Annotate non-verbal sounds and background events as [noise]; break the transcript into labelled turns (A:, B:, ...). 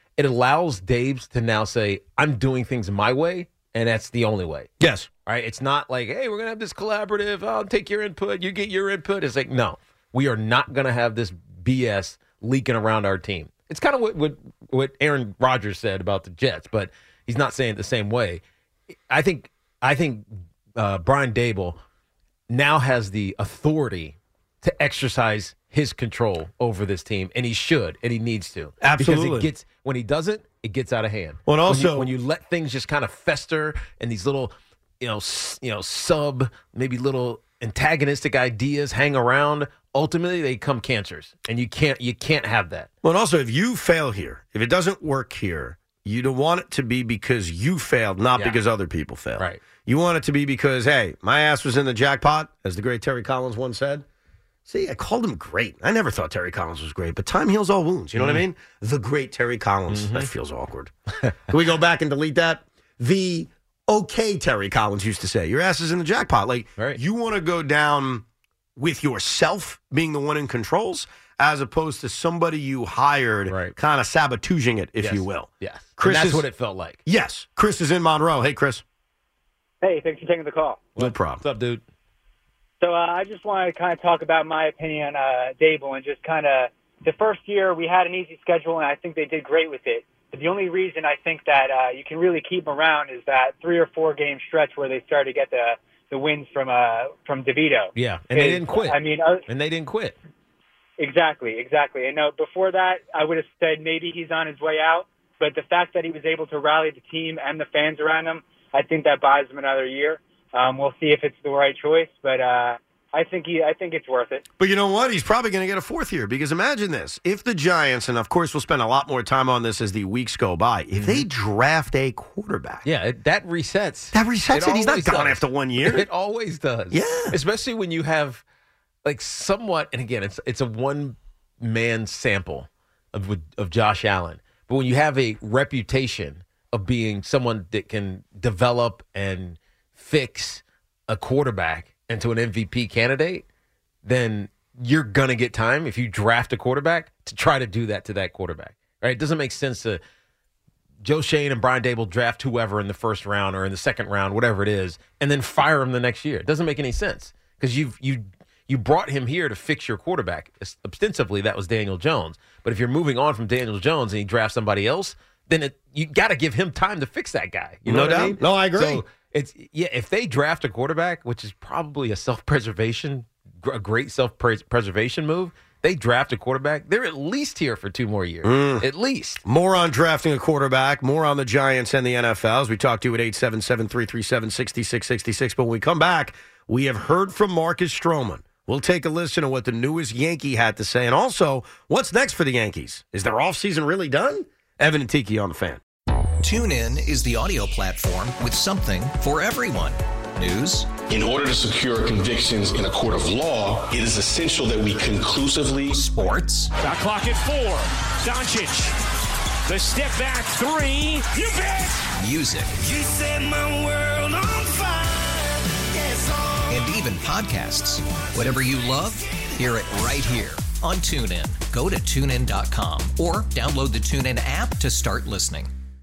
A: It allows Dave's to now say I'm doing things my way and that's the only way.
B: Yes,
A: right. It's not like hey we're gonna have this collaborative. I'll take your input. You get your input. It's like no we are not gonna have this BS leaking around our team. It's kind of what what, what Aaron Rodgers said about the Jets, but he's not saying it the same way. I think I think uh, Brian Dable now has the authority to exercise his control over this team, and he should, and he needs to. because
B: Absolutely.
A: it gets when he doesn't, it gets out of hand.
B: Well,
A: When
B: and
A: you-
B: also-
A: when you, let things just kind of fester and these little, you know, s- you know, sub maybe little antagonistic ideas hang around, ultimately they become cancers, and you can't you can't have that.
B: Well, and also, if you fail here, if it doesn't work here, you don't want it to be because you failed, not
A: Yeah.
B: because other people failed.
A: Right.
B: You want it to be because, hey, my ass was in the jackpot, as the great Terry Collins once said. See, I called him great. I never thought Terry Collins was great, but time heals all wounds. You know what I
A: Mhm.
B: mean? The great Terry Collins.
A: Mm-hmm.
B: That feels awkward. [laughs] Can we go back and delete that? The okay Terry Collins used to say, your ass is in the jackpot. Like, you want to go down with yourself being the one in controls as opposed to somebody you hired kind of sabotaging it, if
A: Yes.
B: you will.
A: Yes, And
B: Chris
A: that's
B: is-
A: what it felt like.
B: Yes. Chris is in Monroe. Hey, Chris.
C: Hey, thanks for taking the call.
B: No problem.
A: What's up, dude?
C: So uh, I just want to kind of talk about my opinion on uh, Dable and just kind of the first year we had an easy schedule and I think they did great with it. But the only reason I think that uh, you can really keep them around is that three or four game stretch where they started to get the the wins from uh from Devito.
A: Yeah, and they
C: Is-
A: didn't quit.
C: I mean, uh,
A: and they didn't quit.
C: Exactly, exactly. And no, before that, I would have said maybe he's on his way out. But the fact that he was able to rally the team and the fans around him, I think that buys him another year. Um, we'll see if it's the right choice, but uh, I think he, I think it's worth it.
B: But you know what? He's probably going to get a fourth year because imagine this. If the Giants, and of course we'll spend a lot more time on this as the weeks go by, if they draft a quarterback.
A: Mm-hmm. Yeah, it, that resets.
B: That resets it. He's not
A: always
B: gone after one year.
A: It always does. Yeah, especially when you have like somewhat. And again, it's it's a one man sample of with- of Josh Allen. But when you have a reputation of being someone that can develop and fix a quarterback into an MVP candidate, then you're gonna get time if you draft a quarterback to try to do that to that quarterback. Right? It doesn't make sense to Joe Shane and Brian Dable draft whoever in the first round or in the second round, whatever it is, and then fire him the next year. It doesn't make any sense because you've you you brought him here to fix your quarterback. As- Ostensibly, that was Daniel Jones. But if you're moving on from Daniel Jones and you draft somebody else, then it, you got to give him time to fix that guy. You know
B: No
A: what I
B: doubt.
A: mean?
B: No, I agree.
A: So it's yeah. If they draft a quarterback, which is probably a self-preservation, gr- a great self-preservation move, they draft a quarterback. They're at least here for two more years,
B: Mm.
A: at least.
B: More on drafting a quarterback, more on the Giants and the NFL as we talk to you at 877 337 6666. But when we come back, we have heard from Marcus Stroman. We'll take a listen to what the newest Yankee had to say. And also, what's next for the Yankees? Is their offseason really done? Evan and Tiki on the fan.
D: TuneIn is the audio platform with something for everyone. News,
E: In order to secure convictions in a court of law, it is essential that we conclusively.
D: Sports.
F: Shot clock at four. Doncic. The step back three. You bet.
D: music,
G: You set my world on fire. Yes, all.
D: and even podcasts. Whatever you love, hear it right here on TuneIn. Go to tunein.com or download the TuneIn app to start listening.